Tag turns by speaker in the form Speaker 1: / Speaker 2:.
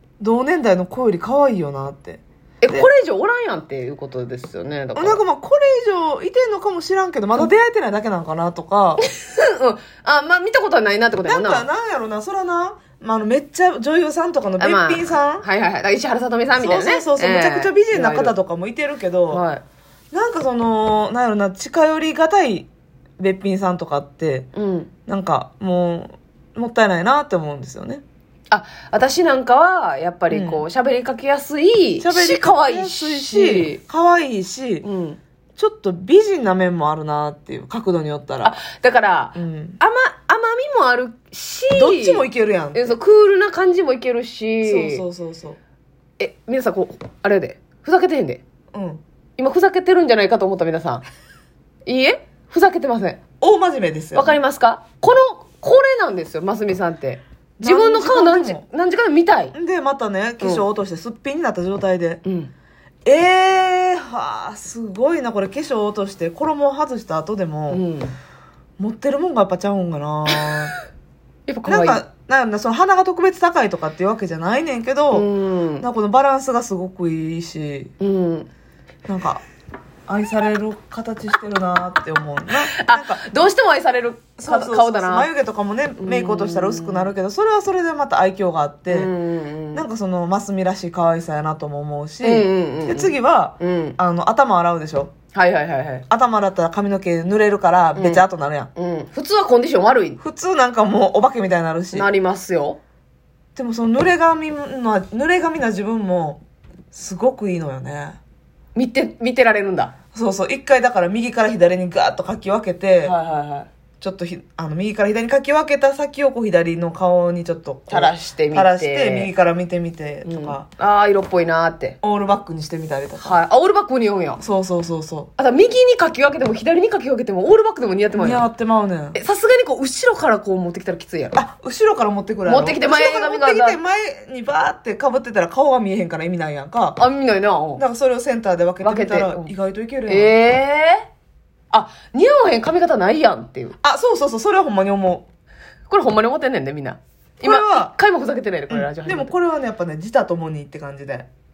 Speaker 1: 同年代の子より可愛いよなって。
Speaker 2: えこ
Speaker 1: で
Speaker 2: れ以上おらんやんっていうことですよねだから
Speaker 1: なんかまあ、これ以上いてんのかもしらんけど、まだ出会えてないだけなんかなとか、
Speaker 2: うんうんあまあ見たことはないなってことやも
Speaker 1: なん
Speaker 2: ん な
Speaker 1: かなんやろな、そらな、まあ、あの、めっちゃ女優さんとかのべっ
Speaker 2: あまあ
Speaker 1: ぴんさん、
Speaker 2: はいはいはいだから石原さとみさんみたい
Speaker 1: そう
Speaker 2: なね
Speaker 1: そうそうそう、
Speaker 2: ええ
Speaker 1: めちゃくちゃ美人な方
Speaker 2: いわ
Speaker 1: とかもいてるけど、
Speaker 2: ゆるはい
Speaker 1: なんかその、なんやろな、近寄りがたいべっぴんさんとかって、
Speaker 2: うん
Speaker 1: なんかもう、もったいないなって思うんですよね。
Speaker 2: あ私なんかはやっぱりこう
Speaker 1: うん
Speaker 2: 喋りかけやすいし可愛いし、
Speaker 1: 可愛いし、
Speaker 2: うん、
Speaker 1: ちょっと美人な面もあるなっていう角度によった
Speaker 2: あ
Speaker 1: ら。
Speaker 2: だから、
Speaker 1: うん。
Speaker 2: 甘甘みもあるし
Speaker 1: どっちもいけるやん。
Speaker 2: えそうクールな感じもいけるし
Speaker 1: そうそうそうそう。
Speaker 2: え皆さんこうあれやでふざけてへんで
Speaker 1: うん。
Speaker 2: 今ふざけてるんじゃないかと思った皆さん。いいえふざけてません。
Speaker 1: 大真面目ですよ。
Speaker 2: わかりますかこの、これなんですよ、ますみさんって。自分の顔何
Speaker 1: 何
Speaker 2: 時
Speaker 1: 時
Speaker 2: 間
Speaker 1: 間
Speaker 2: 何時間でも見たい。
Speaker 1: で、またね、化粧落としてすっぴんになった状態で。
Speaker 2: うん。
Speaker 1: えー、はあ、すごいな、これ化粧落として、衣を外した後で
Speaker 2: う
Speaker 1: も、
Speaker 2: ん。や
Speaker 1: 持ってるもんがやっぱちゃうんかな
Speaker 2: っぱ可
Speaker 1: なん
Speaker 2: 愛い。
Speaker 1: か、なんかその鼻が特別高いとかっていうわけじゃないねんけど、
Speaker 2: うん
Speaker 1: なんかこのバランスがすごくいいし、
Speaker 2: うん
Speaker 1: なんか、愛される形してるなって思うな。なんか
Speaker 2: あどうしても愛される
Speaker 1: そう
Speaker 2: か
Speaker 1: そうそう
Speaker 2: 顔だな
Speaker 1: 眉毛とかもね、メイク落としたら薄くなるけど、それはそれでまた愛嬌があって、
Speaker 2: うん
Speaker 1: なんかその、マスミらしい可愛さやなとも思うし、
Speaker 2: うんうんうん
Speaker 1: で次は、
Speaker 2: うん
Speaker 1: あの、頭洗うでしょ
Speaker 2: はいはいはいはい
Speaker 1: 頭洗ったら髪の毛濡れるから、べちゃっとなるやん。
Speaker 2: うん普通はコンディション悪い
Speaker 1: 普通なんかもうお化けみたいになるし。
Speaker 2: なりますよ
Speaker 1: でもその濡れ髪の、濡れ髪な自分も、すごくいいのよね。
Speaker 2: 見て見てられるんだ
Speaker 1: そうそう。一回だから右から左にガーッとかき分けて、
Speaker 2: はいはい
Speaker 1: ちょっとひあの右から左にかき分けた先をこう左の顔にちょっとこう
Speaker 2: 垂らしてみて
Speaker 1: 垂らして右から見てみてとか、
Speaker 2: ああ色っぽいなーって
Speaker 1: オールバックにしてみたりとか。
Speaker 2: はいあオールバックも似合うんや
Speaker 1: そうそうそうそ
Speaker 2: あと右にかき分けても左にかき分けてもオールバックでも似合って
Speaker 1: う。
Speaker 2: まう
Speaker 1: 似合
Speaker 2: よ
Speaker 1: ってまうねん。
Speaker 2: えさすがにこう後ろからこう持ってきたらきついやろ
Speaker 1: あ、後ろから持ってくるやろ
Speaker 2: 持ってきて前
Speaker 1: 後ろから
Speaker 2: 髪が
Speaker 1: 持ってきて前にバーって被ってたら顔が見えへんから意味ないやんか。
Speaker 2: あ見ないなうん
Speaker 1: だからそれをセンターで分けてみたら
Speaker 2: 分けてうん
Speaker 1: 意外といけるやん。
Speaker 2: ええあ似合わへん髪型ないやんっていう
Speaker 1: あ、そうそうそう、それはほんまに思
Speaker 2: これほんまに思ってんねんねみんな
Speaker 1: これ
Speaker 2: 今
Speaker 1: は
Speaker 2: 一回もふざけてないでこれラジオ
Speaker 1: う。
Speaker 2: 始
Speaker 1: で
Speaker 2: めて
Speaker 1: もこれはね、やっぱね、自他ともにって感じで。